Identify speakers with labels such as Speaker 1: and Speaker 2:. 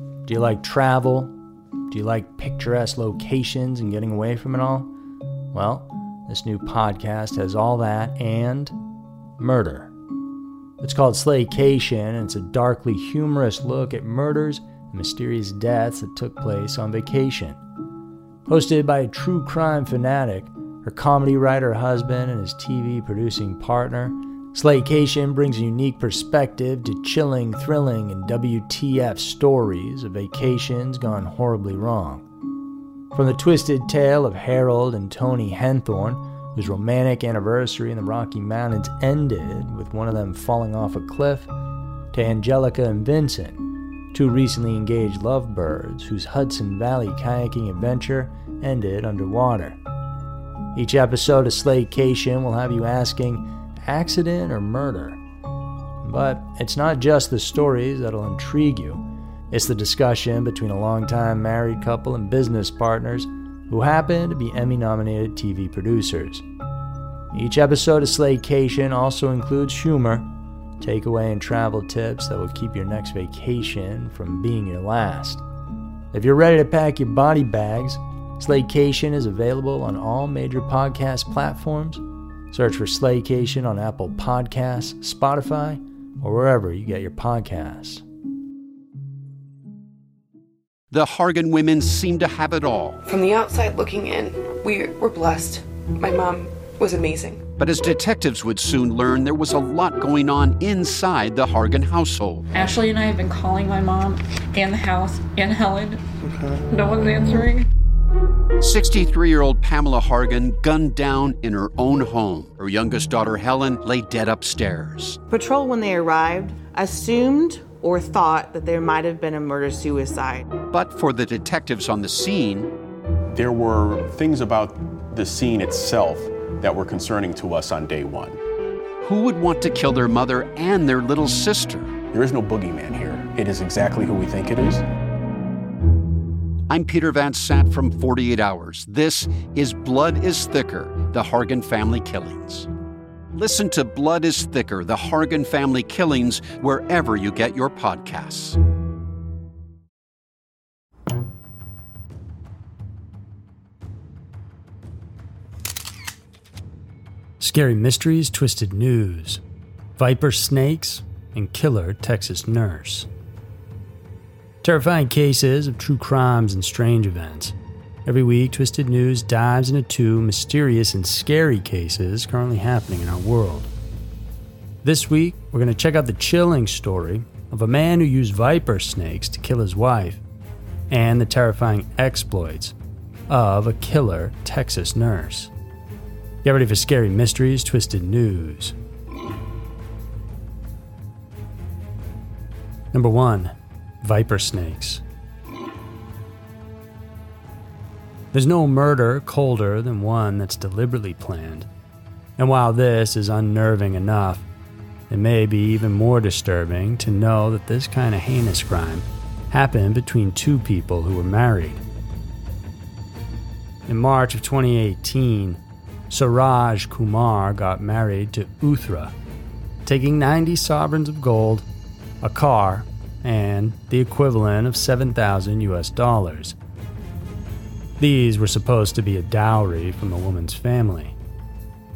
Speaker 1: Do you like travel? Do you like picturesque locations and getting away from it all? Well, this new podcast has all that and murder. It's called Slaycation, and it's a darkly humorous look at murders and mysterious deaths that took place on vacation. Hosted by a true crime fanatic, her comedy writer husband, and his TV producing partner, Slaycation brings a unique perspective to chilling, thrilling, and WTF stories of vacations gone horribly wrong. From the twisted tale of Harold and Toni Henthorn, whose romantic anniversary in the Rocky Mountains ended with one of them falling off a cliff, to Angelica and Vincent, two recently engaged lovebirds whose Hudson Valley kayaking adventure ended underwater. Each episode of Slaycation will have you asking, accident or murder? But it's not just the stories that'll intrigue you. It's the discussion between a longtime married couple and business partners who happen to be Emmy nominated TV producers. Each episode of Slaycation also includes humor, takeaway, and travel tips that will keep your next vacation from being your last. If you're ready to pack your body bags, Slaycation is available on all major podcast platforms Search for Slaycation on Apple Podcasts, Spotify, or wherever you get your podcasts.
Speaker 2: The Hargan women seem to have it all.
Speaker 3: From the outside looking in, we were blessed. My mom was amazing.
Speaker 2: But as detectives would soon learn, there was a lot going on inside the Hargan household.
Speaker 4: Ashley and I have been calling my mom and the house and Helen. Okay. No one's answering.
Speaker 2: 63 year old Pamela Hargan gunned down in her own home. Her youngest daughter, Helen, lay dead upstairs.
Speaker 5: Patrol, when they arrived, assumed or thought that there might have been a murder suicide.
Speaker 2: But for the detectives on the scene,
Speaker 6: there were things about the scene itself that were concerning to us on day one.
Speaker 2: Who would want to kill their mother and their little sister?
Speaker 6: There is no boogeyman here. It is exactly who we think it is.
Speaker 2: I'm Peter Van Sant from 48 Hours. This is Blood is Thicker The Hargan Family Killings. Listen to Blood is Thicker The Hargan Family Killings wherever you get your podcasts.
Speaker 1: Scary mysteries, twisted news, viper snakes, and killer Texas nurse. Terrifying cases of true crimes and strange events. Every week, Twisted News dives into two mysterious and scary cases currently happening in our world. This week, we're going to check out the chilling story of a man who used viper snakes to kill his wife, and the terrifying exploits of a killer Texas nurse. Get ready for scary mysteries, twisted news. Number one, viper snakes. There's no murder colder than one that's deliberately planned. And while this is unnerving enough, it may be even more disturbing to know that this kind of heinous crime happened between two people who were married. In March of 2018, Suraj Kumar got married to Uthra, taking 90 sovereigns of gold, a car, and the equivalent of 7,000 US dollars. These were supposed to be a dowry from the woman's family.